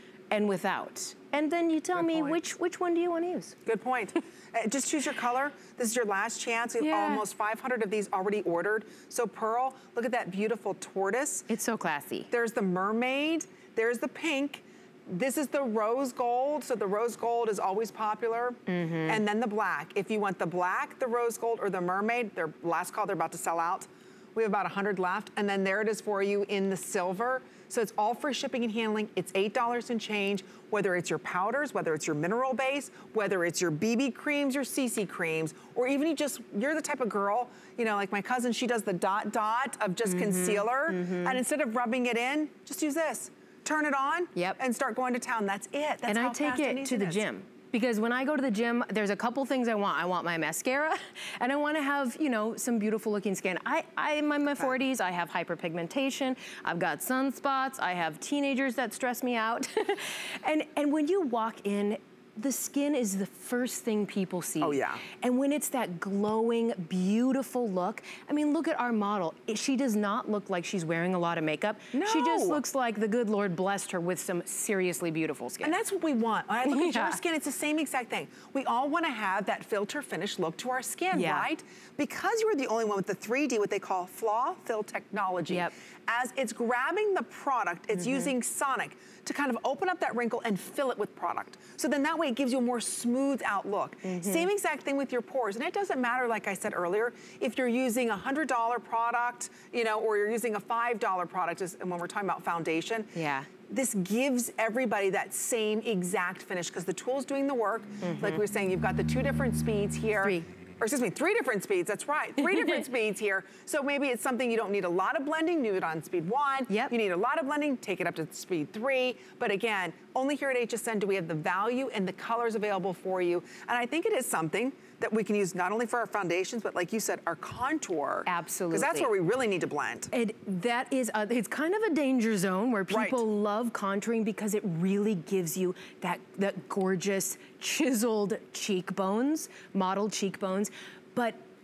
and without. And then you tell Good me point. which, which one do you want to use? Good point. Uh, Just choose your color. This is your last chance. We have Yeah. almost 500 of these already ordered. So Pearl, look at that beautiful tortoise. It's so classy. There's the mermaid. There's the pink. This is the rose gold. So the rose gold is always popular. Mm-hmm. And then the black. If you want the black, the rose gold, or the mermaid, their last call, they're about to sell out. We have about 100 left. And then there it is for you in the silver. So it's all free shipping and handling. It's $8 and change, whether it's your powders, whether it's your mineral base, whether it's your BB creams, your CC creams, or even you just, you're the type of girl, you know, like my cousin, she does the dot dot of just Mm-hmm. concealer. And instead of rubbing it in, just use this. Turn it on Yep. and start going to town. That's it. That's and how I take it to the gym. Because when I go to the gym, there's a couple things I want. I want my mascara, and I want to have, you know, some beautiful looking skin. I, I'm in my 40s, I have hyperpigmentation, I've got sunspots, I have teenagers that stress me out. and, and when you walk in, the skin is the first thing people see. Oh, yeah. And when it's that glowing, beautiful look, I mean, look at our model. She does not look like she's wearing a lot of makeup. No. She just looks like the good Lord blessed her with some seriously beautiful skin. And that's what we want. When I look at Yeah. your skin, it's the same exact thing. We all want to have that filter finish look to our skin, Yeah. right? Because you're the only one with the 3D, what they call flaw fill technology. Yep. As it's grabbing the product, it's mm-hmm. using Sonic to kind of open up that wrinkle and fill it with product. So then that way it gives you a more smooth outlook. Mm-hmm. Same exact thing with your pores. And it doesn't matter, like I said earlier, if you're using a $100 product, you know, or you're using a $5 product, and when we're talking about foundation, Yeah. this gives everybody that same exact finish because the tool's doing the work. Like we were saying, you've got the two different speeds here. Three. Or excuse me, three different speeds, that's right. Three different speeds here. So maybe it's something you don't need a lot of blending, do it on speed one. Yep. You need a lot of blending, take it up to speed three. But again, only here at HSN do we have the value and the colors available for you. And I think it is something that we can use not only for our foundations, but like you said, our contour. Absolutely. Because that's where we really need to blend. It, that is, a, it's kind of a danger zone where Right. people love contouring because it really gives you that, that gorgeous chiseled cheekbones, modeled cheekbones. But